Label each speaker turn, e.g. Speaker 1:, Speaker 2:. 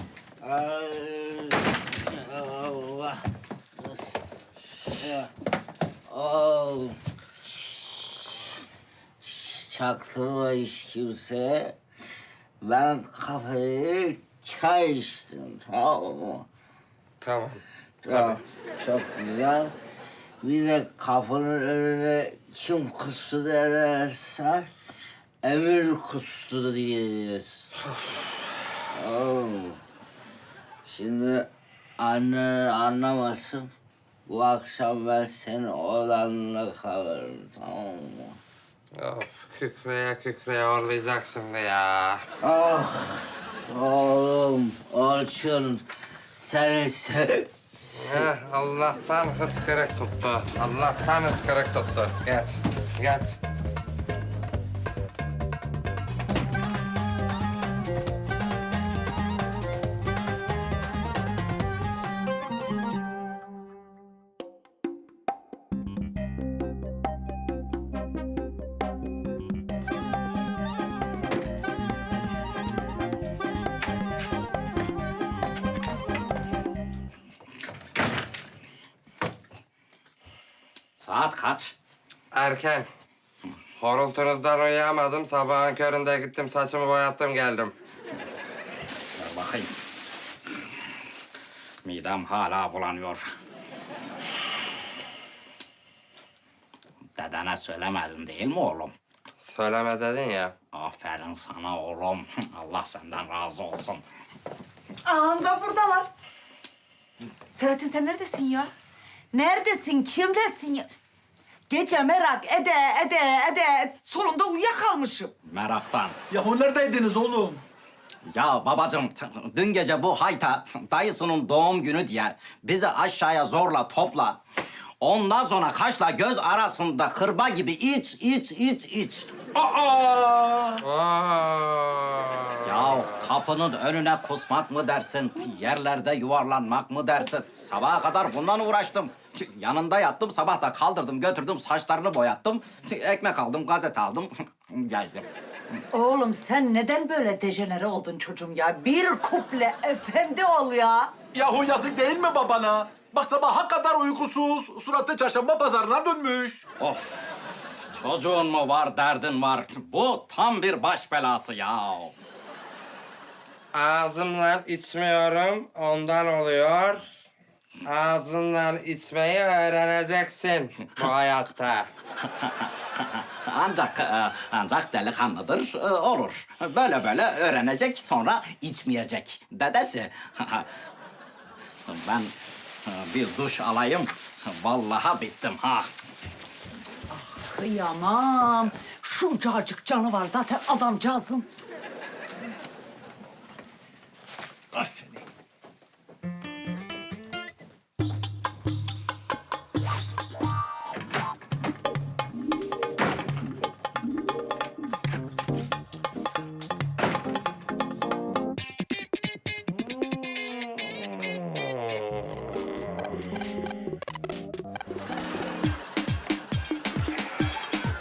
Speaker 1: Ay, Allah. Oh. Çaktırma hiç kimseye. Ben kafeye çay içtim tamam mı?
Speaker 2: Tamam.
Speaker 1: Ya, çok güzel. Bir de kapının önüne kim kustu derlerse emir kustu diyeceğiz. Oğlum. Şimdi annen anlamasın. Bu akşam ben senin odanla kalırım tamam mı?
Speaker 2: Of kükreye kükreye horlayacak şimdi ya.
Speaker 1: Ah oğlum Orçun seni sev...
Speaker 2: Heh, Allah'tan hıçkırık tuttu. Allah'tan hıçkırık tuttu. Geç, geç.
Speaker 3: Saat kaç?
Speaker 2: Erken. Horultunuzdan uyuyamadım. Sabahın köründe gittim saçımı boyattım geldim.
Speaker 3: Ver bakayım. Midem hala bulanıyor. Dedene söylemedin değil mi oğlum?
Speaker 2: Söyleme dedin ya.
Speaker 3: Aferin sana oğlum. Allah senden razı olsun.
Speaker 4: Anda buradalar. Selahattin sen neredesin ya? Neredesin? Kimdesin ya? Gece merak ede ede ede sonunda uyuyakalmışım.
Speaker 3: Meraktan.
Speaker 5: Yahu neredeydiniz oğlum?
Speaker 3: Ya babacığım, t- dün gece bu hayta dayısının doğum günü diye bizi aşağıya zorla topla. Ondan sonra kaşla göz arasında kırba gibi iç, iç, iç, iç.
Speaker 5: Aa!
Speaker 2: Aa.
Speaker 3: Ya kapının önüne kusmak mı dersin, yerlerde yuvarlanmak mı dersin? Sabaha kadar bundan uğraştım. Yanında yattım, sabah da kaldırdım, götürdüm, saçlarını boyattım. Ekmek aldım, gazete aldım, geldim.
Speaker 4: Oğlum sen neden böyle dejenere oldun çocuğum ya? Bir kuple efendi ol ya.
Speaker 5: Yahu yazık değil mi babana? Bak sabaha kadar uykusuz, suratı çarşamba pazarına dönmüş.
Speaker 3: Of, çocuğun mu var, derdin var. Bu tam bir baş belası ya.
Speaker 2: Ağzımla içmiyorum, ondan oluyor. Ağzınla içmeyi öğreneceksin bu hayatta.
Speaker 3: ancak e, ancak delikanlıdır, e, olur. Böyle böyle öğrenecek, sonra içmeyecek. Dedesi. ben bir duş alayım. Vallahi bittim ha.
Speaker 4: Kıyamam. Şuncacık canı var zaten adamcağızın.
Speaker 5: Ah seni.